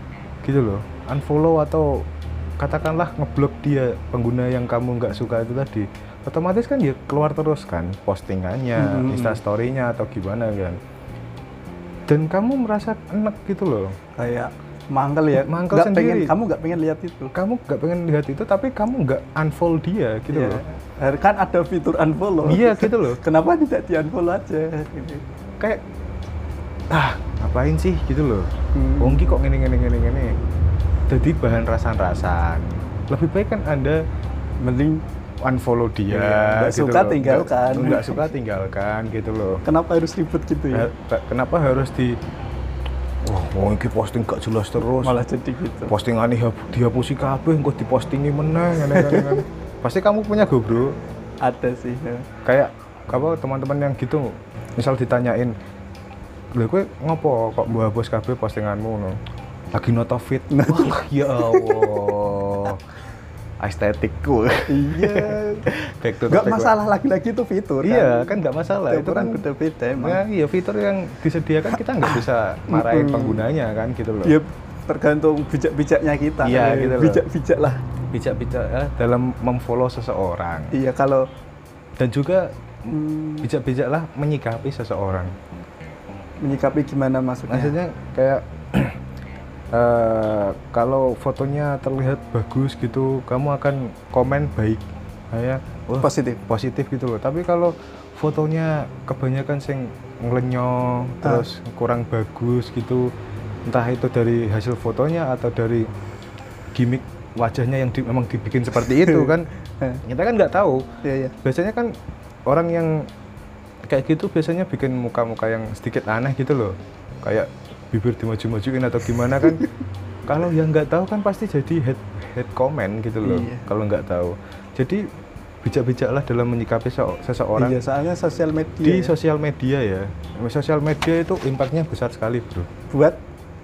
gitu loh unfollow atau katakanlah ngeblok dia pengguna yang kamu nggak suka itu tadi otomatis kan dia keluar terus kan postingannya Mhm. instastorynya atau gimana kan dan kamu merasa enak gitu loh Kayak mangkel ya. Mangkel Nggak pengen, sendiri. kamu nggak pengen lihat itu. kamu nggak pengen lihat itu tapi kamu nggak unfollow dia gitu Iya. loh Kan ada fitur unfollow. iya gitu loh Kenapa tidak di unfollow aja? Gitu. kayak ah ngapain sih gitu loh Hmm. Wongki kok ngene ngene ngene ngene jadi bahan rasan-rasan lebih baik kan anda Mending unfollow dia gitu Iya, nggak suka, loh. tinggalkan. nggak nggak suka tinggalkan gitu loh kenapa harus ribut gitu ya? Nah, ba- kenapa harus di wah oh, ini posting gak jelas terus Malah jadi gitu. postingan ini dihapusi kabeh engko dipostingi meneh ngene ngene, ngene. pasti kamu punya go bro Ada sih. Iya. ya. kayak apa teman-teman yang gitu misal ditanyain lho kowe ngopo kok mbok hapus kabeh postinganmu no lagi noto fit wah ya Allah estetik gue Iya. back to Nggak topic, Wak. masalah lagi-lagi itu fitur. iya kan nggak masalah Itu itu kan beda-beda emang. Ya, iya fitur yang disediakan kita nggak bisa marahin penggunanya kan gitu loh. Ya tergantung bijak-bijaknya kita. Iya, Eh, gitu loh. Bijak-bijak lah. Bijak-bijak ya, dalam memfollow seseorang Iya kalau dan juga hmm, bijak-bijaklah menyikapi seseorang. menyikapi gimana maksudnya? Maksudnya kayak eh, kalau fotonya terlihat bagus gitu, kamu akan komen baik, kayak wah, Positif. positif gitu loh. Tapi kalau fotonya kebanyakan sing nglenyo terus kurang bagus gitu. Entah itu dari hasil fotonya atau dari gimmick wajahnya yang di- memang dibikin seperti itu kan. Eh, Kita kan nggak tahu. Iya iya. Biasanya kan orang yang kayak gitu biasanya bikin muka-muka yang sedikit aneh gitu loh. Kayak bibir dimaju-majuin atau gimana kan. Kalau yang nggak tahu kan pasti jadi head head comment gitu loh. Iya. Kalau nggak tahu. Jadi bijak-bijaklah dalam menyikapi se- seseorang Iya soalnya sosial media di ya. sosial media ya. Sosial media itu impactnya besar sekali bro. buat